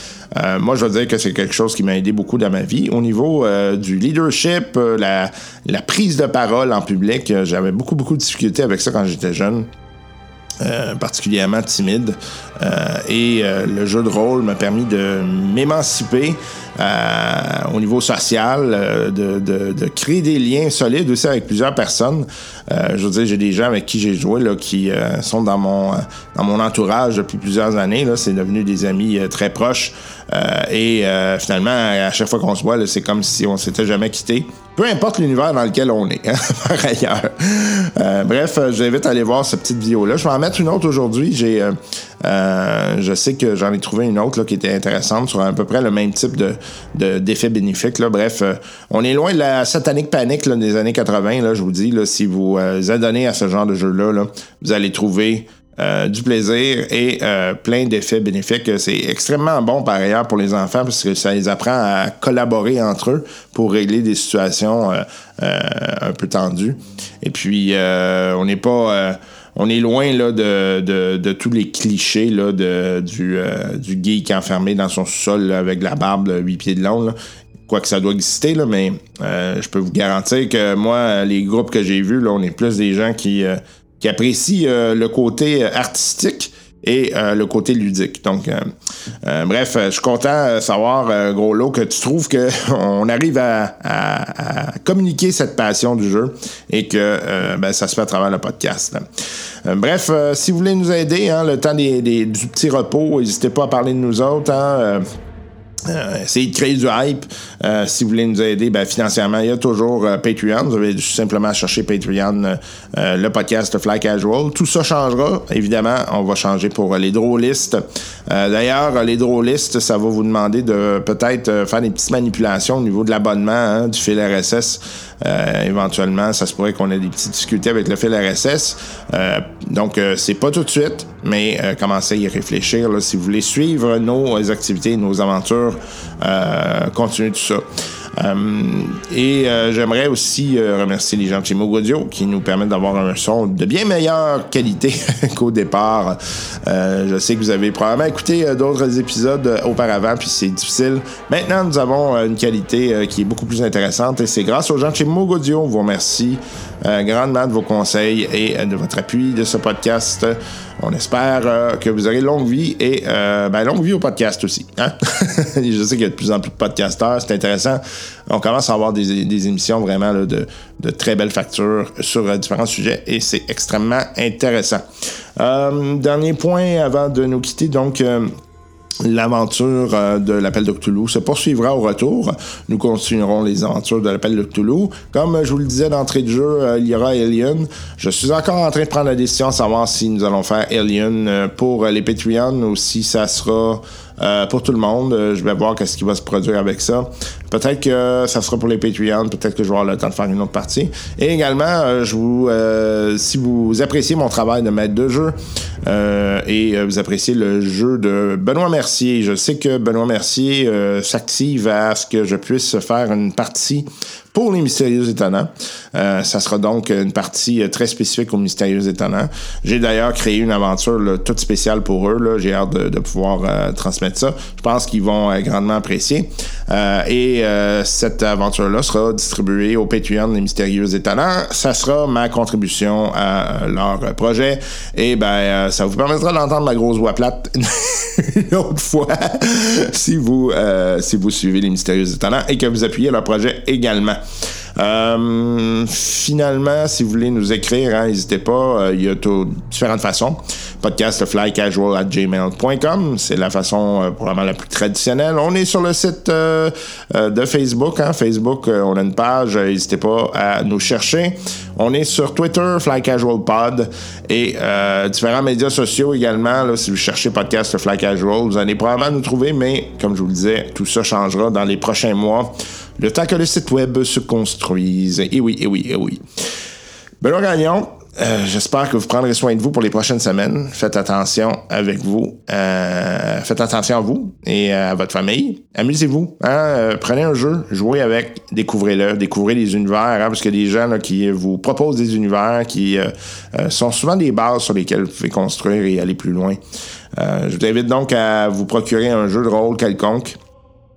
Euh, moi, je veux dire que c'est quelque chose qui m'a aidé beaucoup dans ma vie. Au niveau euh, du leadership, euh, la, la prise de parole en public, euh, j'avais beaucoup, beaucoup de difficultés avec ça quand j'étais jeune euh, particulièrement timide. Euh, et euh, le jeu de rôle m'a permis de m'émanciper euh, au niveau social, euh, de, de- de créer des liens solides aussi avec plusieurs personnes. Euh, je veux dire, j'ai des gens avec qui j'ai joué là, qui euh, sont dans mon, euh, dans mon entourage depuis plusieurs années. Là. C'est devenu des amis euh, très proches. Euh, et euh, finalement, à chaque fois qu'on se voit, là, c'est comme si on s'était jamais quitté. Peu importe l'univers dans lequel on est, hein, par ailleurs. Euh, bref, euh, je vous invite à aller voir cette petite vidéo-là. Je vais en mettre une autre aujourd'hui. J'ai, euh, euh, je sais que j'en ai trouvé une autre là, qui était intéressante sur à peu près le même type de, de- d'effet bénéfique. là. Bref, euh, on est loin de la satanique panique là, des années 80. Là, je vous dis, là, si vous euh, vous adonnez à ce genre de jeu-là, là, vous allez trouver euh, du plaisir et euh, plein d'effets bénéfiques. C'est extrêmement bon par ailleurs pour les enfants parce que ça les apprend à collaborer entre eux pour régler des situations euh, euh, un peu tendues. Et puis euh, on n'est pas euh, on est loin là, de, de- de tous les clichés là, de, du, euh, du geek enfermé dans son sous-sol là, avec la barbe de 8 pieds de long. là quoique ça doit exister, là, mais euh, je peux vous garantir que moi, les groupes que j'ai vus, là, on est plus des gens qui, euh, qui apprécient euh, le côté euh, artistique et euh, le côté ludique. Donc, euh, euh, bref, euh, je suis content de savoir, euh, gros lot, que tu trouves que on arrive à, à- à communiquer cette passion du jeu et que euh, ben, ça se fait à travers le podcast. là. Euh, bref, euh, si vous voulez nous aider, hein, le temps des, des- du petit repos, n'hésitez pas à parler de nous autres. hein, euh, euh, essayer de créer du hype. Euh, si vous voulez nous aider ben, financièrement, il y a toujours euh, Patreon. Vous avez juste simplement chercher Patreon, euh, euh, le podcast Fly Casual. Tout ça changera. Évidemment, on va changer pour euh, les drôlistes. Euh, D'ailleurs, euh, les drôlistes, ça va vous demander de peut-être euh, faire des petites manipulations au niveau de l'abonnement hein, du fil RSS. Euh, éventuellement, ça se pourrait qu'on ait des petites difficultés avec le fil RSS. Euh, donc, euh, c'est pas tout de suite, mais euh, commencez à y réfléchir. là, si vous voulez suivre nos euh, activités, nos aventures, euh, continuez tout ça. Euh, et euh, j'aimerais aussi euh, remercier les gens de chez Moog Audio qui nous permettent d'avoir un son de bien meilleure qualité qu'au départ. Euh, je sais que vous avez probablement écouté euh, d'autres épisodes euh, auparavant, puis c'est difficile. Maintenant, nous avons euh, une qualité euh, qui est beaucoup plus intéressante et c'est grâce aux gens de chez Moog Audio. On vous remercie euh, grandement de vos conseils et euh, de votre appui de ce podcast. On espère euh, que vous aurez longue vie et euh, ben, longue vie au podcast aussi. hein? Je sais qu'il y a de plus en plus de podcasteurs, c'est intéressant. On commence à avoir des, des émissions vraiment là, de, de très belles factures sur euh, différents sujets et c'est extrêmement intéressant. Euh, dernier point avant de nous quitter, donc. euh, L'aventure euh, de l'appel de Cthulhu se poursuivra au retour. Nous continuerons les aventures de l'appel de Cthulhu. Comme euh, je vous le disais d'entrée de jeu, euh, il y aura Alien. Je suis encore en train de prendre la décision de savoir si nous allons faire Alien euh, pour euh, les Patreons ou si ça sera euh, pour tout le monde. Euh, je vais voir qu'est-ce qui va se produire avec ça. Peut-être que ça sera pour les Patreons. Peut-être que je vais avoir le temps de faire une autre partie. Et également, euh, je vous, euh, si vous appréciez mon travail de maître de jeu, euh, et euh, vous appréciez le jeu de Benoît Mercier. Je sais que Benoît Mercier euh, s'active à ce que je puisse faire une partie pour les Mystérieux Étonnants. Euh, ça sera donc une partie euh, très spécifique aux Mystérieux Étonnants. J'ai d'ailleurs créé une aventure là, toute spéciale pour eux. là. J'ai hâte de, de pouvoir euh, transmettre ça. Je pense qu'ils vont euh, grandement apprécier. Euh, et euh, cette aventure-là sera distribuée au Patreon des Mystérieux Étonnants. Ça sera ma contribution à euh, leur euh, projet. Et ben, euh, ça vous permettra d'entendre ma grosse voix plate une autre fois si vous, euh, si vous suivez les Mystérieux Étonnants et que vous appuyez leur projet également. Euh, finalement, si vous voulez nous écrire, hein, n'hésitez pas. euh, Il y a tout- différentes façons. podcastflycasual@gmail.com, c'est la façon euh, probablement la plus traditionnelle. On est sur le site euh, euh, de Facebook. hein. Facebook, euh, on a une page. euh, N'hésitez pas à nous chercher. On est sur Twitter, flycasualpod, et euh, différents médias sociaux également. là, si vous cherchez podcast Fly Casual, vous allez probablement nous trouver. Mais comme je vous le disais, tout ça changera dans les prochains mois. Le temps que le site web se construise. Et oui, et oui, et oui. Benoît Gagnon, euh, j'espère que vous prendrez soin de vous pour les prochaines semaines. Faites attention avec vous. Euh, faites attention à vous et euh, à votre famille. Amusez-vous. hein. Euh, prenez un jeu, jouez avec, découvrez-le, découvrez les univers, hein, parce qu'il y a des gens là, qui vous proposent des univers qui euh, euh, sont souvent des bases sur lesquelles vous pouvez construire et aller plus loin. Euh, je vous invite donc à vous procurer un jeu de rôle quelconque